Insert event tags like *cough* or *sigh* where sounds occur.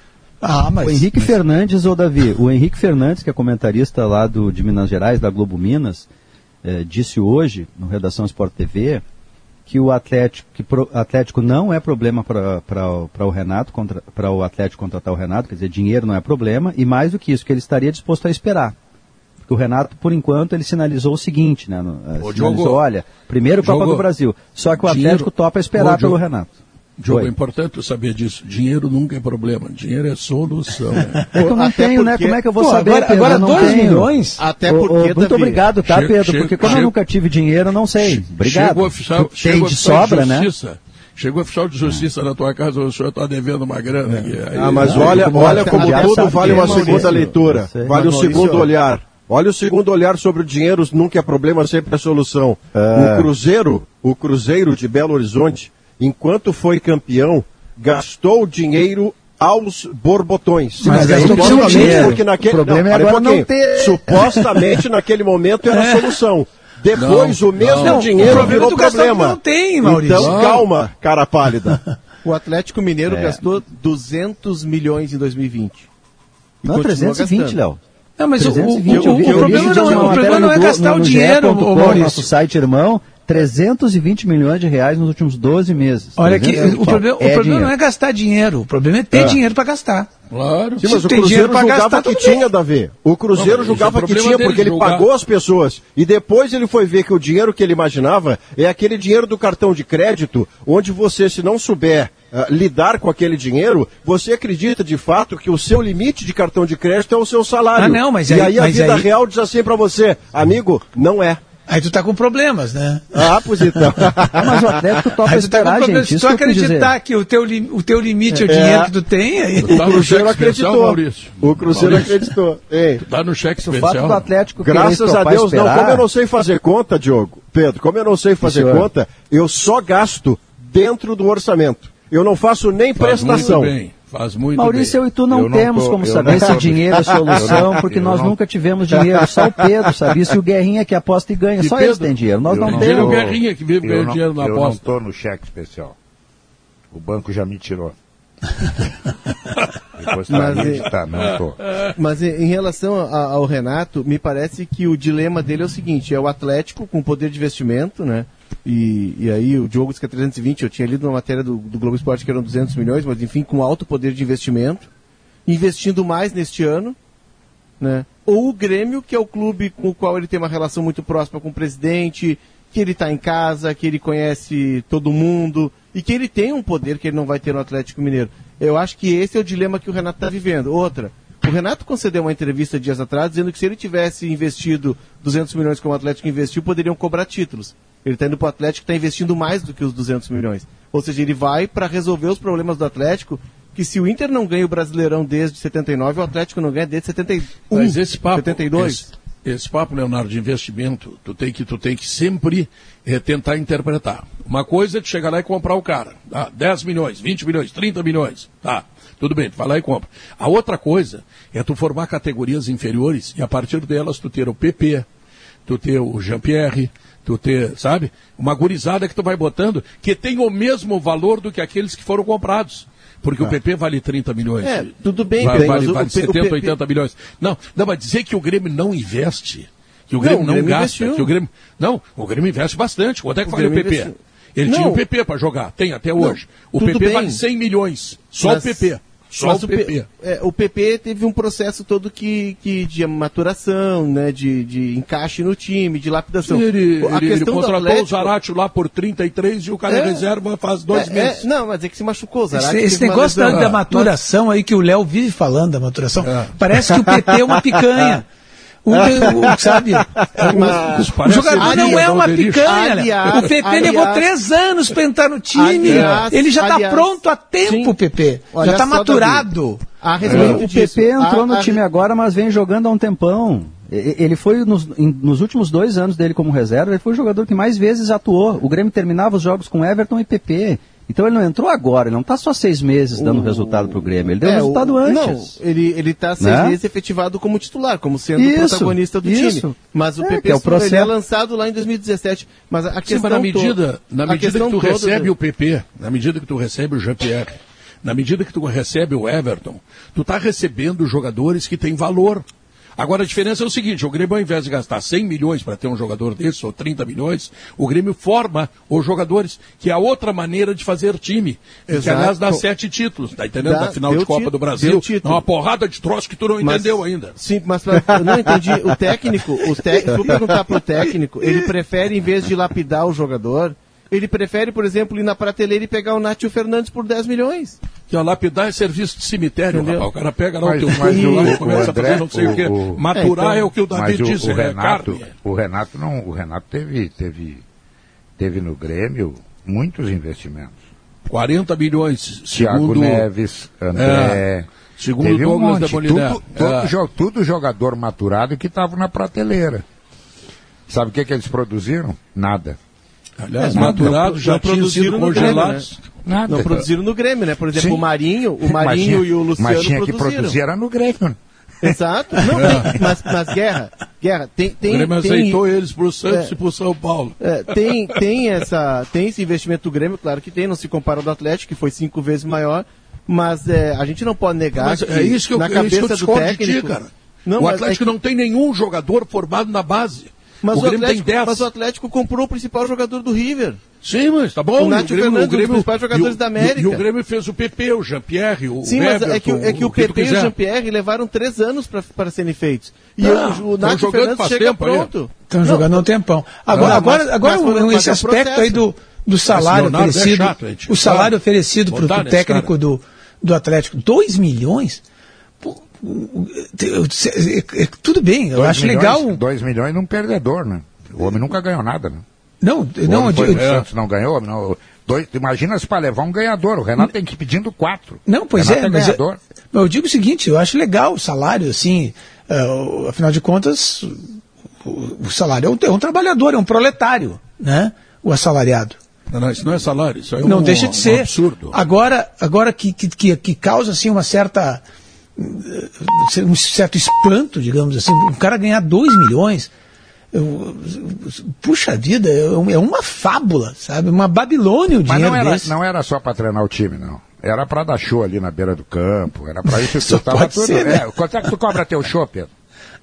Ah, mas, o Henrique mas... Fernandes ou Davi, o Henrique Fernandes, que é comentarista lá do, de Minas Gerais, da Globo Minas, eh, disse hoje, no Redação Sport TV, que o Atlético, que pro, Atlético não é problema para o Renato, para o Atlético contratar o Renato, quer dizer, dinheiro não é problema, e mais do que isso, que ele estaria disposto a esperar. Porque o Renato, por enquanto, ele sinalizou o seguinte, né? No, sinalizou, Diogo, olha, primeiro Copa Diogo, do Brasil. Só que o Atlético dinheiro, topa esperar pelo Renato. Diogo, é importante saber disso. Dinheiro nunca é problema. Dinheiro é solução. *laughs* É que eu não Até tenho, né? porque... né? Como é que eu vou Pô, saber, agora, Pedro? Agora 2 milhões? Até porque, Muito Davi, obrigado, tá, Pedro? Chego, porque como chego, eu nunca tive dinheiro, eu não sei. Obrigado. Chegou oficial, Tem de sobra, né? Chegou oficial de justiça na tua casa, o senhor está devendo uma grana. Aqui. Aí, ah, mas olha, olha como tudo vale uma segunda leitura. Vale um segundo olhar. Olha o segundo olhar sobre o dinheiro, nunca é problema, sempre é solução. É. O Cruzeiro, o Cruzeiro de Belo Horizonte, enquanto foi campeão, gastou dinheiro aos borbotões. Mas, Mas supostamente, porque naquele, o problema não, é agora um não ter... supostamente *laughs* naquele momento era a é. solução. Depois não, o mesmo não, dinheiro o virou problema. Não tem, Maurício. Então calma, cara pálida. *laughs* O Atlético Mineiro é. gastou 200 milhões em 2020. Não, 320, Léo. Não, mas 320, o, o, o, o, problema não, o problema não é gastar o dinheiro, o. Nosso site irmão, 320 milhões de reais nos últimos 12 meses. Olha que 320 o problema, o é problema dinheiro. não é gastar dinheiro, o problema é ter É. dinheiro para gastar. Claro. Sim, Se mas o tem dinheiro Cruzeiro julgava gastar, que tinha, Davi. O Cruzeiro Não, julgava é que problema tinha porque ele julgar. pagou as pessoas. E depois ele foi ver que o dinheiro que ele imaginava é aquele dinheiro do cartão de crédito, onde você, se não souber ah, lidar com aquele dinheiro, você acredita de fato que o seu limite de cartão de crédito é o seu salário. Ah, não, mas e aí- aí, a mas vida aí- real diz assim pra você, amigo, não é. Aí tu tá com problemas, né? Ah, pois então. *laughs* Mas o Atlético topa Aí tu tá com esperar, problemas. gente. Se tu acreditar que o teu, li- o teu limite é o É. dinheiro que tu tem, aí... Tá no *laughs* Cruzeiro especial, acreditou. Maurício. O Cruzeiro Maurício. acreditou. Ei. Tá no cheque O fato especial. do Atlético Graças a Deus, não. esperar, Como eu não sei fazer conta, Diogo, Pedro, como eu não sei fazer senhor. conta, eu só gasto dentro do orçamento. Eu não faço nem Faz prestação. muito bem. Faz muito Maurício, eu bem. e tu não, Eu não temos tô- como eu saber não se dinheiro é *laughs* solução, porque eu nós não- nunca tivemos dinheiro. Só o Pedro sabia se o Guerrinha que aposta e ganha. E Só Pedro? eles têm dinheiro. Nós Eu não não é o temos. tô- Guerrinha que vive eu ganhando não- dinheiro na Eu não aposta. estou no cheque especial. O banco já me tirou. *laughs* Depois tá Mas, eh, tá, não tô. Mas em em relação a- ao Renato, me parece que o dilema dele é o seguinte: é o Atlético com poder de investimento, né? E, e aí o Diogo disse que é 320, eu tinha lido uma matéria do, do Globo Esporte que eram 200 milhões, mas enfim, com alto poder de investimento, investindo mais neste ano, né? Ou o Grêmio, que é o clube com o qual ele tem uma relação muito próxima com o presidente, que ele está em casa, que ele conhece todo mundo e que ele tem um poder que ele não vai ter no Atlético Mineiro. Eu acho que esse é o dilema que o Renato está vivendo. Outra, o Renato concedeu uma entrevista dias atrás dizendo que se ele tivesse investido 200 milhões como o Atlético investiu, poderiam cobrar títulos. Ele está indo para o Atlético está investindo mais do que os 200 milhões. Ou seja, ele vai para resolver os problemas do Atlético, que se o Inter não ganha o Brasileirão desde 79, o Atlético não ganha desde 71, Mas esse papo, 72. Esse, esse papo, Leonardo, de investimento, tu tem que, tu tem que sempre eh, tentar interpretar. Uma coisa é tu chegar lá e comprar o cara. Tá? 10 milhões, 20 milhões, 30 milhões. Tá, tudo bem, tu vai lá e compra. A outra coisa é tu formar categorias inferiores e a partir delas tu ter o PP, tu ter o Jean-Pierre, tu ter, sabe? Uma gurizada que tu vai botando que tem o mesmo valor do que aqueles que foram comprados. Porque o PP vale 30 milhões. É, tudo bem, vale, bem, vale, o- vale o P- o 70, PP 80 milhões. Não, não, mas dizer que o Grêmio não investe, que o Não, Grêmio o não, Grêmio gasta, investiu. que o Grêmio. Não, o Grêmio investe bastante. Quanto é que O vale o PP? investiu. Ele Não. tinha o PP para jogar, tem até hoje. o tudo PP bem. vale 100 milhões. Só Mas- o PP. Só Mas o PP. é, o PP teve um processo todo que, que de maturação, né, de, de encaixe no time, de lapidação. Ele, a ele, ele questão do contratou Atlético- o Zaratio lá por 33 e o cara É. reserva faz dois É, é, meses. não, mas é que se machucou. o Esse, Zarate esse uma negócio da, da maturação aí que o Léo vive falando da maturação, É. parece que o PT é uma picanha. *laughs* O, o- sabe? Mas- O, o jogador não é uma picanha. Léo. Aliás, o PP aliás- levou três anos para entrar no time. Aliás, ele já está pronto há tempo, sim. o PP. Olha já está maturado. A respeito O disso, PP entrou a- no a- time agora, mas vem jogando há um tempão. Ele foi, nos, em- nos últimos dois anos dele como reserva, ele foi o jogador que mais vezes atuou. O Grêmio terminava os jogos com Everton e PP. Então ele não entrou agora, ele não está só seis meses dando resultado para o Grêmio. Ele deu É, resultado o- antes. Não, ele, ele tá seis Né? meses efetivado como titular, como sendo o Isso, protagonista do isso. time. Mas o É, PP é o é processo. lançado lá em 2017. Mas a Sim, questão mas na medida, to- na medida que tu toda recebe o PP, na medida que tu recebe o Jean-Pierre, na medida que tu recebe o Everton, tu tá recebendo jogadores que têm valor. Agora a diferença é o seguinte, o Grêmio ao invés de gastar 100 milhões para ter um jogador desse, ou 30 milhões, o Grêmio forma os jogadores, que é a outra maneira de fazer time. E Que Exato. aliás dá sete títulos, tá entendendo? Dá- Na final de Copa do Brasil, uma porrada de troço que tu não Mas- entendeu ainda. Sim, mas pra, eu não entendi. O técnico, o te, se eu perguntar pro técnico, ele *laughs* prefere, em vez de lapidar o jogador, ele prefere, por exemplo, ir na prateleira e pegar o Nátio Fernandes por 10 milhões. Que a lapidar é serviço de cemitério, rapaz. O cara pega lá Mas- o teu mas filho o- e começa a André, fazer não sei o, quê. o- o- Maturar É, é, então- o que o Davi Mas o, disse, o é Renato, carne. o Renato não, o Renato teve, teve, teve no Grêmio muitos investimentos. 40 milhões, Thiago segundo, Neves, André. segundo teve um monte. Tudo, todo, É. tudo jogador maturado que estava na prateleira. Sabe o que, que eles produziram? Nada. Aliás, É, maturados já tinham produziram sido no Grêmio, congelados. Nada. Não produziram no Grêmio, né? Por exemplo, Sim. o Marinho, o Marinho e o Luciano Mas tinha que produziram. produzir era no Grêmio. Exato. Não, tem, mas, mas guerra, guerra, tem, O tem, Grêmio tem, aceitou eles pro Santos É. e pro São Paulo. É, tem, tem, essa, tem esse investimento do Grêmio, claro que tem, não se compara ao do Atlético, que foi cinco vezes maior, mas é, a gente não pode negar Mas que é isso que eu, na é isso que eu cabeça do técnico... ti, cara. Não, o mas é Atlético que- não tem nenhum jogador formado na base. Mas o o, Grêmio tem Atlético, 10. mas o Atlético comprou o principal jogador do River. Sim, mas tá bom. O Nath Grêmio- Fernandes, um dos Grêmio- principais jogadores o- da América. E, o Grêmio fez o PP, o Jean-Pierre, o Sim, mas é que, o- é que o, tu PP e o. Jean-Pierre levaram três anos para serem feitos. E Não, o, o Nath Fernandes faz chega pronto. Estão jogando há um tempão. Agora, Não, agora, mas- agora mas foi- esse é aspecto aí do, do salário é oferecido, o salário oferecido para o técnico do, do Atlético, 2 milhões? Eu- é- é- tudo bem, eu Dois acho milhões- legal. Dois milhões num perdedor, né? O homem nunca ganhou nada, né? Não, O não, homem eu foi pro Santos não ganhou. Não, dois, imagina se para levar um ganhador. O Renato tem que ir pedindo quatro. Não, pois Renato é, mas eu, ganhador. mas eu digo o seguinte, eu acho legal o salário, assim, é, o- afinal de contas, o, o salário é um, é um trabalhador, é um proletário, né? O assalariado. Não, não, isso não é salário, isso é não um, deixa de um ser. absurdo. Agora, agora que, que, que, que causa assim uma certa um certo espanto, digamos assim, um cara ganhar 2 milhões, eu- puxa vida, é é uma fábula, sabe? Uma Babilônia o Mas dinheiro não era, desse. não era só para treinar o time, não. Era para dar show ali na beira do campo. Era para isso *laughs* Só tudo. Tava tudo. ser, né? é, quanto é que tu cobra teu show, Pedro?